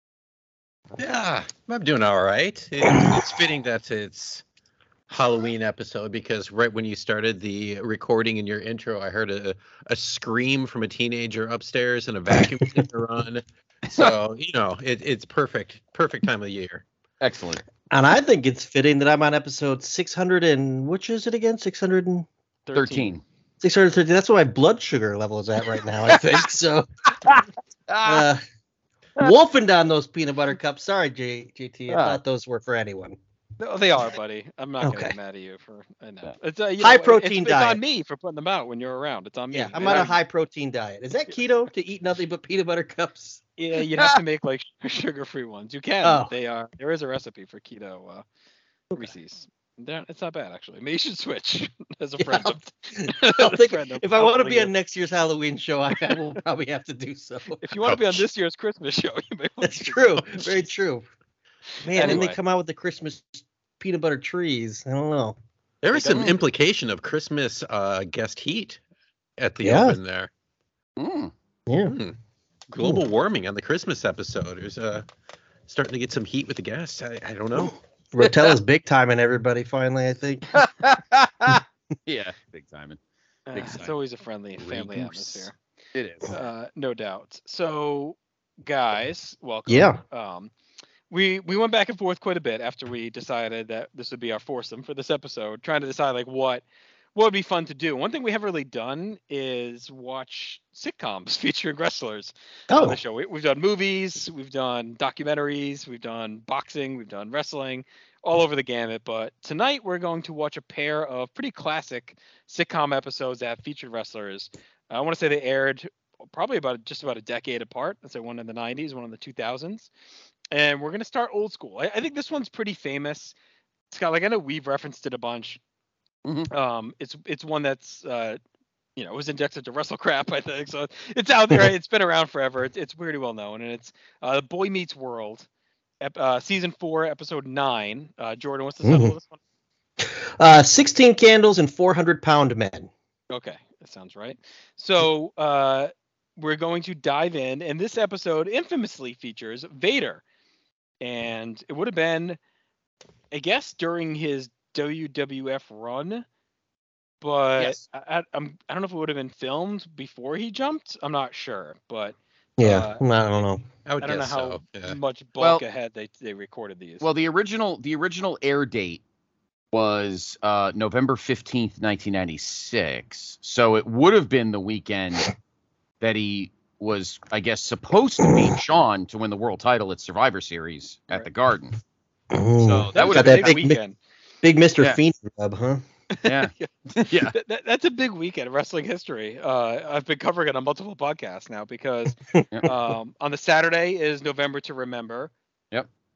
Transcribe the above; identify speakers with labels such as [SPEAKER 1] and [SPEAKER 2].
[SPEAKER 1] Yeah, I'm doing all right. It, it's fitting that it's Halloween episode because right when you started the recording in your intro, I heard a, a scream from a teenager upstairs and a vacuum cleaner run. So you know, it, it's perfect, perfect time of year.
[SPEAKER 2] Excellent.
[SPEAKER 3] And I think it's fitting that I'm on episode 600 and which is it again? 600 and
[SPEAKER 2] Thirteen.
[SPEAKER 3] 630. That's what my blood sugar level is at right now, I think. So,
[SPEAKER 2] Ah,
[SPEAKER 3] uh, wolfing down those peanut butter cups. Sorry, J- JT. I
[SPEAKER 2] Ah.
[SPEAKER 3] thought those were for anyone.
[SPEAKER 4] No, they are, buddy. I'm not gonna
[SPEAKER 3] Okay.
[SPEAKER 4] get mad at you for. I know.
[SPEAKER 2] Yeah.
[SPEAKER 4] It's, uh, you
[SPEAKER 3] High
[SPEAKER 4] know, it-
[SPEAKER 3] protein
[SPEAKER 4] it's, It's
[SPEAKER 3] diet.
[SPEAKER 4] on me for putting them out when you're around. It's on me.
[SPEAKER 3] Yeah, I'm
[SPEAKER 4] And
[SPEAKER 3] on a
[SPEAKER 4] I'm-
[SPEAKER 3] high protein diet. Is that keto to eat nothing but peanut butter cups?
[SPEAKER 4] Yeah, you'd have to make like sugar-free ones. You can.
[SPEAKER 3] Oh.
[SPEAKER 4] They are. There is a recipe for keto uh, Reese's. They're- it's not bad actually. Maybe you should switch as a
[SPEAKER 3] Yeah,
[SPEAKER 4] friend.
[SPEAKER 3] I'll-
[SPEAKER 4] As
[SPEAKER 3] I'll
[SPEAKER 4] a
[SPEAKER 3] think-
[SPEAKER 4] friend, I'm-
[SPEAKER 3] if I
[SPEAKER 4] I'm
[SPEAKER 3] want to
[SPEAKER 4] putting
[SPEAKER 3] be
[SPEAKER 4] it-
[SPEAKER 3] on next year's Halloween show, I, I will probably have to do so.
[SPEAKER 4] If you want to be on this year's Christmas show, you may. want
[SPEAKER 3] That's
[SPEAKER 4] to-
[SPEAKER 3] true. Very true. Man, and
[SPEAKER 4] Anyway.
[SPEAKER 3] they come out with the Christmas peanut butter trees. I don't know.
[SPEAKER 1] There was
[SPEAKER 4] Like, I
[SPEAKER 1] some
[SPEAKER 4] don't-
[SPEAKER 1] implication of Christmas uh, guest heat at the
[SPEAKER 3] Yeah.
[SPEAKER 1] open there.
[SPEAKER 2] mm.
[SPEAKER 3] Yeah.
[SPEAKER 1] Hmm. Global warming on the Christmas episode. There's uh, starting to get some heat with the guests. I, I don't know.
[SPEAKER 3] Rotella's big time and everybody finally, I think.
[SPEAKER 2] yeah, big timing.
[SPEAKER 4] Uh,
[SPEAKER 2] Big
[SPEAKER 4] it's
[SPEAKER 2] time.
[SPEAKER 4] always a friendly family
[SPEAKER 2] Reese's.
[SPEAKER 4] atmosphere.
[SPEAKER 2] It is.
[SPEAKER 4] Uh, no doubt. So guys. Welcome.
[SPEAKER 3] Yeah.
[SPEAKER 4] Um, we we went back and forth quite a bit after we decided that this would be our foursome for this episode, trying to decide like what what would be fun to do. One thing we haven't really done is watch sitcoms featuring wrestlers on
[SPEAKER 3] Oh,
[SPEAKER 4] the show. We, we've done movies, we've done documentaries, we've done boxing, we've done wrestling, all over the gamut. But tonight we're going to watch a pair of pretty classic sitcom episodes that featured wrestlers. I want to say they aired probably about just about a decade apart. Let's say one in the 90s, one in the 2000s. And we're going to start old school. I, I think this one's pretty famous. Scott, like I know we've referenced it a bunch.
[SPEAKER 2] Mhm.
[SPEAKER 4] Um, it's it's one that's uh, you know, it was indexed to WrestleCrap, I think. So it's out there. It's been around forever. It's, it's pretty well known, and it's uh, Boy Meets World, ep- uh, season four, episode nine. Uh, Jordan, what's the title of this one?
[SPEAKER 3] uh, 16 candles and 400 pound men.
[SPEAKER 4] Okay, that sounds right. So uh, we're going to dive in, and this episode infamously features Vader, and it would have been, I guess, during his WWF run, but
[SPEAKER 2] Yes.
[SPEAKER 4] I, I, I'm I don't know if it would have been filmed before he jumped. I'm not sure, but
[SPEAKER 3] Yeah, Hmm, I don't know.
[SPEAKER 1] I would
[SPEAKER 4] I don't know
[SPEAKER 1] guess
[SPEAKER 4] how
[SPEAKER 1] so. Yeah.
[SPEAKER 4] much bulk
[SPEAKER 2] Well-
[SPEAKER 4] ahead they, they recorded these.
[SPEAKER 2] Well, the original the original air date was uh, November fifteenth, nineteen ninety six. So it would have been the weekend that he was, I guess, supposed to beat Sean to win the world title at Survivor Series at the Garden. So that
[SPEAKER 4] that
[SPEAKER 2] would
[SPEAKER 3] Hmm. got
[SPEAKER 4] was a
[SPEAKER 2] have
[SPEAKER 3] that
[SPEAKER 4] big
[SPEAKER 2] been
[SPEAKER 3] big mi-
[SPEAKER 4] weekend.
[SPEAKER 3] Big Mr.
[SPEAKER 2] Yeah.
[SPEAKER 3] Fiend rub, huh?
[SPEAKER 2] yeah, yeah.
[SPEAKER 4] That, that- that's a big weekend of wrestling history. Uh, I've been covering it on multiple podcasts now because um, on the Saturday is November to Remember.
[SPEAKER 2] Yep.